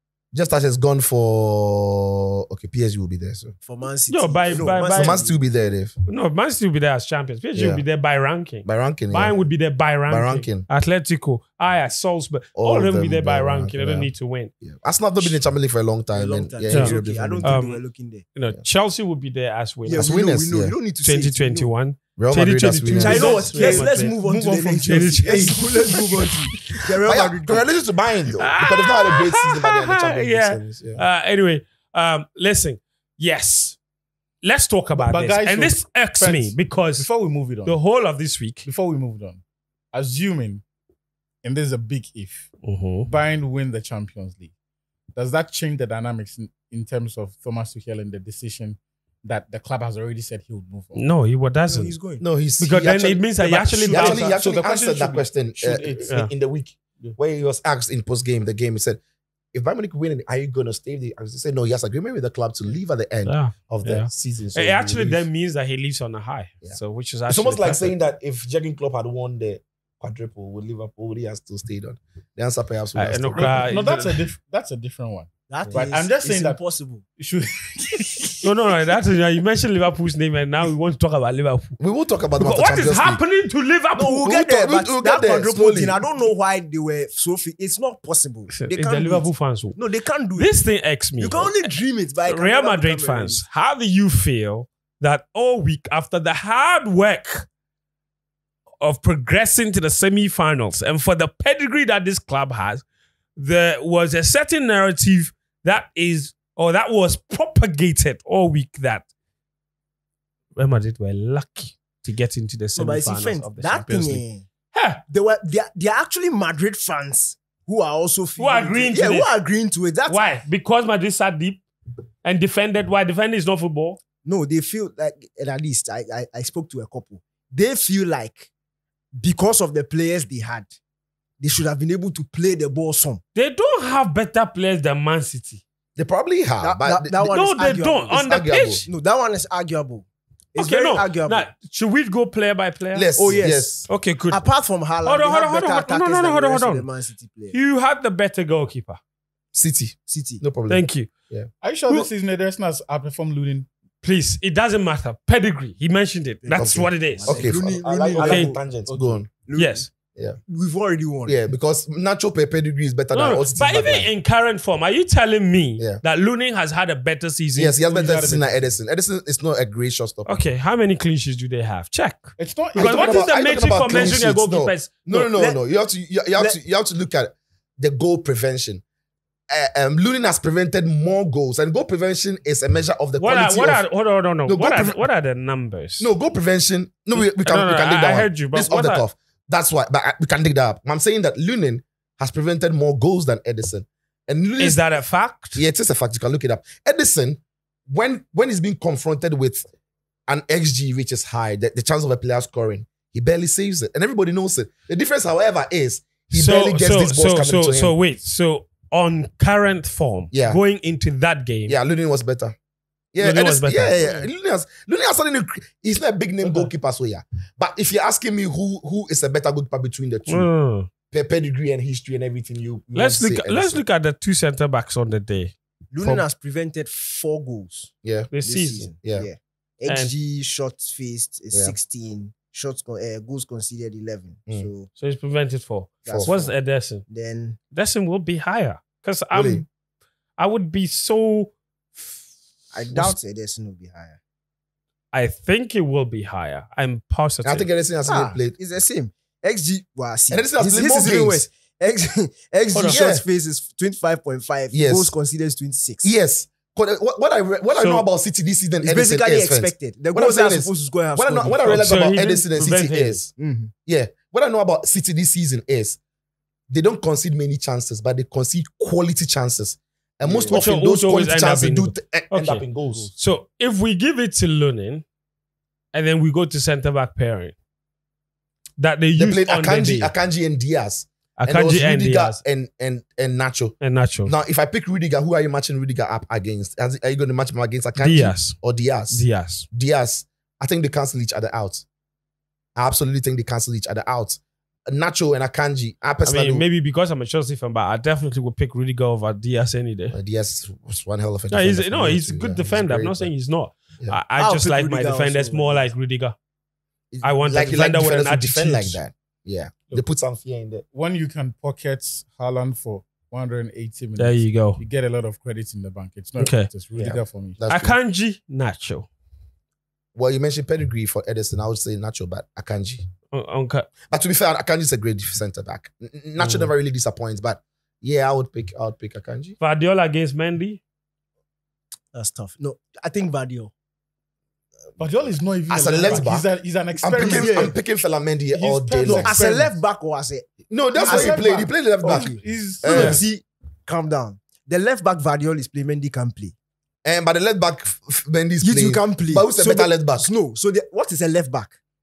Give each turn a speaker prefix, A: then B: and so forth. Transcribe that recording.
A: just as it's gone for okay, PSG will be there. So
B: for Man City.
C: No, by- by- by-
A: so Man City will be there, Dave,
C: No, Man City will be there as champions. PSG
A: Yeah.
C: will be there by ranking.
A: by ranking.
C: Bayern
A: Yeah.
C: would be there by ranking.
A: By ranking.
C: Atletico, Ajax, Salzburg. All,
A: All
C: of
A: of
C: them will be there by
A: by
C: ranking.
A: ranking,
C: They don't need to win.
A: Yeah. Arsenal have not been in Champions League for a long
B: a
A: time.
B: long time.
A: yeah,
B: So
C: Yeah.
B: okay. I don't think
C: Um,
B: they were looking there.
C: You know, Chelsea will be there as winners.
B: Yeah,
A: As
B: we know,
A: winners,
B: we know.
A: yeah.
B: You don't need to say it, we know.
C: 2021.
A: Real Madrid as
C: 2022.
A: winners.
B: I know what.
C: Yes,
B: Let's,
C: Real
B: let's move on
D: Move
B: to
D: on
B: the
D: from
B: next
C: Chelsea.
B: one. Let's, let's move on to the Real
A: yeah,
B: Madrid.
A: congratulations to Bayern though, because they've not had a great season by the end of the Champions League
C: Yeah.
A: series, yeah.
C: Uh, anyway, um, listen. Yes, let's talk about
D: But
C: this.
D: guys,
C: and
D: so-
C: this irks me because
D: Before we move it on,
C: the whole of this week.
D: before we moved on, assuming, and there's a big if,
C: Mhm.
D: Bayern win the Champions League, does that change the dynamics in, in terms of Thomas Tuchel and the decision that the club has already said he would move on?
C: No, he what doesn't.
B: he's going.
A: No, he's
C: because
A: he
C: then
A: actually,
C: it means that he
D: Yeah, but
C: actually
A: he actually, he
D: So
A: actually
D: the question
A: answered that
D: should be,
A: question uh,
D: it-
A: in,
C: Yeah.
A: in the week
D: Yeah.
A: where he was asked in post game the game. He said, "If Bayern Munich win, are you going to stay?" The he said, "No, he has agreement with the club to leave at the end
C: Yeah.
A: of the
C: Yeah.
A: season." So
C: it actually
A: leave.
C: then means that he leaves on a high.
A: Yeah.
C: So which is actually
A: It's almost like
C: perfect.
A: saying that if Jurgen Klopp had won the quadruple with Liverpool, would he has still stayed on? The answer perhaps would
C: Uh,
A: have
C: no,
D: No,
C: cry.
D: no, that's a diff- that's a different one.
B: That
D: Right,
B: is-
D: I'm just
B: it's
D: saying that-
B: possible.
D: You should
C: No, no, no. That's you mentioned Liverpool's name, and now we want to talk about Liverpool.
A: We will talk about them
C: But
A: after
C: what is
A: Champions League.
C: happening to Liverpool?
B: No, we'll
A: We'll
B: get there.
A: we'll-
B: but
A: we'll
B: that
A: get
B: quadruple
A: slowly.
B: thing, I don't know why they were so. Fi- it's not possible. They
C: It's
B: can't
C: the
B: do
C: Liverpool
B: it.
C: fans. who-
B: No, they can't do
C: This
B: it.
C: thing X me.
B: You can only dream it. But
C: Real Madrid fans, how do you feel that all week after the hard work of progressing to the semi-finals and for the pedigree that this club has, there was a certain narrative that is or that was propagated all week that Real Madrid were lucky to get into the
B: No,
C: semi-finals
B: friend,
C: of the
B: that
C: Champions
B: thing,
C: League.
B: eh,
C: Huh.
B: they were they are, they are actually Madrid fans who are also who are
C: agreeing to
B: yeah, who are agreeing to it. That's
C: Why? Because Madrid sat deep and defended. Why? Defending is not football.
B: no, they feel like and at least I, I I spoke to a couple. They feel like because of the players they had, they should have been able to play the ball some.
C: They don't have better players than Man City.
A: They probably have,
B: That-
A: but
B: that- that
A: they-
B: one
C: no,
B: is
C: they
B: arguable.
C: don't.
B: It's
C: On the
A: arguable.
C: pitch.
B: No, that one is arguable. It's
C: okay,
B: very
C: no.
B: arguable.
C: Now, should we go player by player?
A: yes,
B: Oh, yes.
A: yes.
C: Okay, good.
B: Apart from Haaland,
C: Hold on,
B: they
C: hold
B: have
C: on, hold on, no, no, no, hold
B: the
C: on, hold on.
B: Man City players.
C: You had the better goalkeeper.
A: City,
B: City.
A: no problem.
C: Thank you. Yeah.
D: Are you sure
C: Who-
D: this season Ederson has outperformed Lunin?
C: Please, it doesn't matter. Pedigree. He mentioned it. That's
A: Okay.
C: what it is.
A: Okay,
B: Rooney-
A: I like, I like
C: Okay.
A: the tangent. Go on.
C: Yes. Yeah.
B: We've already won.
A: Yeah, because Nacho per pedigree is better
C: No,
A: than
C: no,
A: all City's
C: but even
A: backline.
C: in current form, are you telling me
A: Yeah.
C: that Lunin has had a better season?
A: Yes, he has better
D: had a
A: season
D: bit-
A: than Ederson. Ederson is not a great shotstopper.
C: Okay, how many clean sheets do they have? Check.
D: It's not.
C: Because
A: talking
C: what is
A: about-
C: the
A: are you talking
C: metric for
A: clean
C: measuring a
A: sheets? No.
C: goalkeeper?
A: No, no, no, no. You have to you, you have
B: let-
A: to you have to look at the goal prevention. Uh, um, Lunin has prevented more goals, and goal prevention is a measure of the
C: What are
A: quality
C: what
A: of.
C: are hold on, hold on, no.
A: No,
C: What are
A: preve-
C: what are the numbers?
A: no, goal prevention. No, we, we can
C: No, no,
A: we can dig that
C: I
A: one.
C: heard you, but
A: this off the
C: are-
A: cuff. That's why, but I, we can dig that up. I'm saying that Lunin has prevented more goals than Ederson, and Lunin
C: is that a fact?
A: Yeah, it is a fact. You can look it up. Ederson, when when he's being confronted with an XG which is high, the, the chance of a player scoring, he barely saves it, and everybody knows it. The difference, however, is he barely gets
C: so,
A: these balls
C: so,
A: coming
C: so,
A: to him.
C: so wait. So on current form,
A: Yeah.
C: going into that game,
A: yeah, Lunin was better. Yeah,
C: Lunin was better.
A: yeah, yeah. Lunin has, Lunin has something. He's not a big name goalkeeper, so yeah. But if you're asking me who who is a better goalkeeper between the two,
C: Mm.
A: per pedigree and history and everything, you, you
C: let's look.
A: to say
C: Let's
A: Ederson.
C: look at the two centre backs on the day
B: Lunin has prevented four goals
A: Yeah,
C: this
B: this
C: season.
B: season.
A: Yeah.
B: yeah. XG shots faced is
A: Yeah.
B: 16. Shots con- uh, goals conceded 11.
A: Mm.
B: So
C: So he's prevented four.
B: that's
C: What's
B: four.
C: Ederson?
B: Then
C: Ederson will be higher because I'm.
A: Really?
C: I would be so.
B: I doubt Ederson will be higher.
C: I think it will be higher. I'm positive.
A: I think Ederson has
B: Ah,
A: played.
B: It's the same. XG, well, see,
A: And Ederson has
B: his-
A: played
B: his
A: more
B: is even
A: games.
B: worse. X, XG
C: Hold on.
B: shots
A: Yeah.
B: faced is 25.5.
A: Yes.
B: Goals conceded is 26.
A: Yes. What, what, what I re- what I know about City this season,
B: It's
A: Ederson
B: basically
A: is, friends.
B: expected. The
A: What I'm
B: goals are
A: is-
B: supposed to score have
A: What I, know, what I
B: before.
A: realized
C: So
A: about
C: he didn't
A: Ederson and City
C: prevent him.
A: is,
B: Mhm.
A: yeah, what I know about City this season is they don't concede many chances, but they concede quality chances. And most
B: Yeah.
C: Which
A: often,
C: will
A: those
C: also
A: quality chances
C: in-
A: do t- e- end up in goals.
C: So if we give it to Lunin, and then we go to centre back pairing, that they,
A: They
C: use
A: played
C: on the
A: Akanji,
C: day,
A: Akanji and Dias. And
C: Akanji and
A: Rudiger
C: Dias
A: and, and, and Nacho.
C: and Nacho.
A: Now, if I pick Rudiger, who are you matching Rudiger up against? Are you going to match him against Akanji
C: Dias,
A: or Dias?
C: Dias.
A: Dias, I think they cancel each other out. I absolutely think they cancel each other out. Nacho and Akanji, I
C: I
A: personally,
C: mean, maybe because I'm a Chelsea fan, but I definitely would pick Rudiger over Dias any day.
A: uh, Dias was one hell of a
C: No,
A: defender.
C: he's no, he's a good
A: yeah.
C: defender. I'm not saying he's not.
A: Yeah.
C: I, I just like my
B: Rudiger
C: defenders
B: also,
C: more like Rudiger. I want a
A: like, like
C: defender with an
A: who defend like that. Yeah, they put some fear in there.
D: when you can pocket Haaland for 180 minutes.
C: There you go.
D: You get a lot of credit in the bank. It's not
C: Okay.
D: it's Rudiger for me.
A: That's true.
C: Akanji, Nacho.
A: Well, you mentioned pedigree for Ederson. I would say Nacho, but Akanji.
C: Un- Unca-
A: But to be fair, Akanji is a great centre back. N- N- Nacho
C: Mm.
A: never really disappoints, but yeah, I would pick. I would pick Akanji.
C: Gvardiol against Mendy.
B: That's tough. No, I think Vadio.
D: But Joel is not even
A: As a left back,
D: He's, a, he's an
A: I'm picking. I'm picking Ferland Mendy
D: He's
A: all day long.
B: As a left back or as a
A: No, that's
B: As
A: why he played.
B: back.
A: He played left back.
B: Okay.
D: He's
A: Uh,
B: No, no,
A: Yeah.
B: see, calm down. The left back Gvardiol is playing, Mendy can play.
A: And but the left back, F- F- Mendy's
B: You
A: playing.
B: two can play.
A: But who's the better
B: the-
A: left back?
B: No, so the, what is a left back?